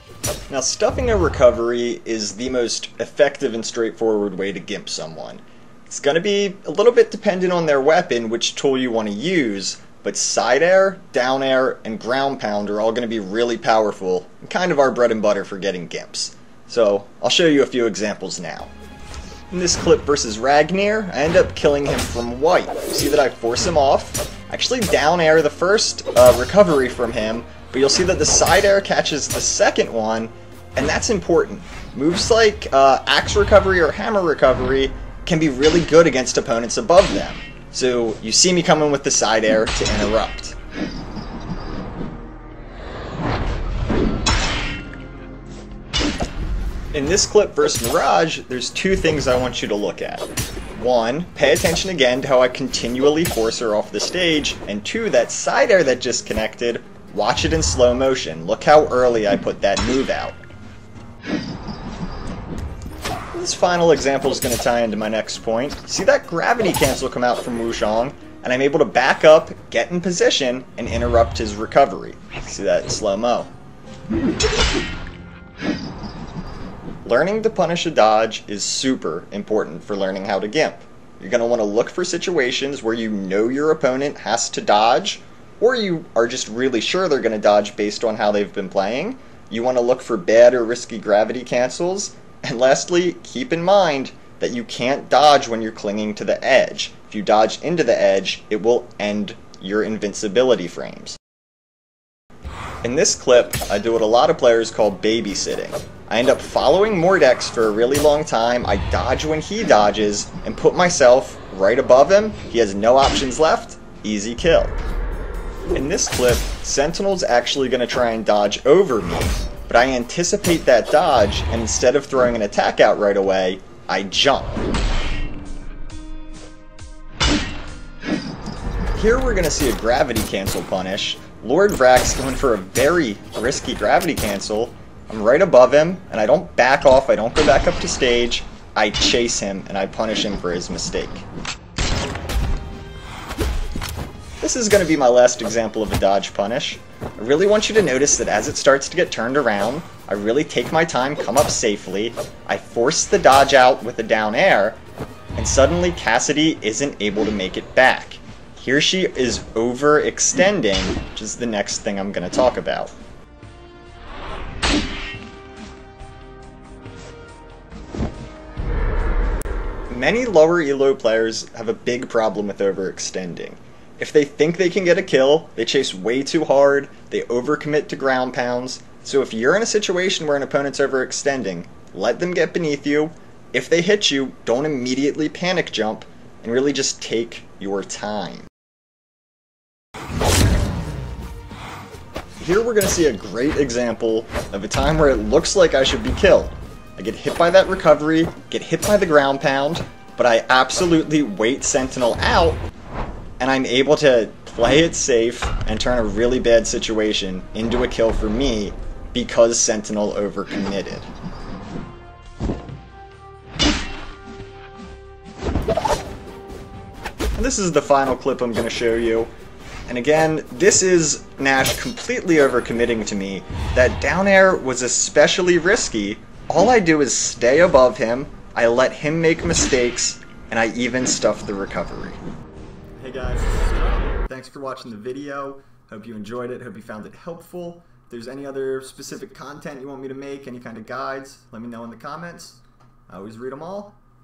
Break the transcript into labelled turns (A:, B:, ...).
A: Now stuffing a recovery is the most effective and straightforward way to gimp someone. It's going to be a little bit dependent on their weapon, which tool you want to use, but side air, down air, and ground pound are all going to be really powerful, and kind of our bread and butter for getting gimps. So, I'll show you a few examples now. In this clip versus Ragnir, I end up killing him from white. You see that I force him off, actually down air the first uh, recovery from him, but you'll see that the side air catches the second one, and that's important. Moves like uh, axe recovery or hammer recovery can be really good against opponents above them. So you see me coming with the side air to interrupt. In this clip versus Mirage, there's two things I want you to look at. One, pay attention again to how I continually force her off the stage, and two, that side air that just connected, watch it in slow motion. Look how early I put that move out. This final example is going to tie into my next point. See that gravity cancel come out from Wu Shang, and I'm able to back up, get in position, and interrupt his recovery. See that slow-mo. Learning to punish a dodge is super important for learning how to gimp. You're going to want to look for situations where you know your opponent has to dodge, or you are just really sure they're going to dodge based on how they've been playing. You want to look for bad or risky gravity cancels, and lastly, keep in mind that you can't dodge when you're clinging to the edge. If you dodge into the edge, it will end your invincibility frames. In this clip, I do what a lot of players call babysitting. I end up following Mordex for a really long time, I dodge when he dodges, and put myself right above him. He has no options left, easy kill. In this clip, Sentinel's actually going to try and dodge over me, but I anticipate that dodge, and instead of throwing an attack out right away, I jump. Here we're going to see a gravity cancel punish. Lord Vraxx's going for a very risky gravity cancel. I'm right above him, and I don't back off, I don't go back up to stage. I chase him, and I punish him for his mistake. This is going to be my last example of a dodge punish. I really want you to notice that as it starts to get turned around, I really take my time, come up safely, I force the dodge out with a down air, and suddenly Cassidy isn't able to make it back. Here she is overextending, which is the next thing I'm going to talk about. Many lower elo players have a big problem with overextending. If they think they can get a kill, they chase way too hard, they overcommit to ground pounds. So if you're in a situation where an opponent's overextending, let them get beneath you. If they hit you, don't immediately panic jump, and really just take your time. Here we're going to see a great example of a time where it looks like I should be killed. I get hit by that recovery, get hit by the ground pound, but I absolutely wait Sentinel out and I'm able to play it safe and turn a really bad situation into a kill for me because Sentinel overcommitted. And this is the final clip I'm going to show you. And again, this is Nash completely overcommitting to me. That down air was especially risky. All I do is stay above him, I let him make mistakes, and I even stuff the recovery. Hey guys, thanks for watching the video. Hope you enjoyed it, hope you found it helpful. If there's any other specific content you want me to make, any kind of guides, let me know in the comments. I always read them all.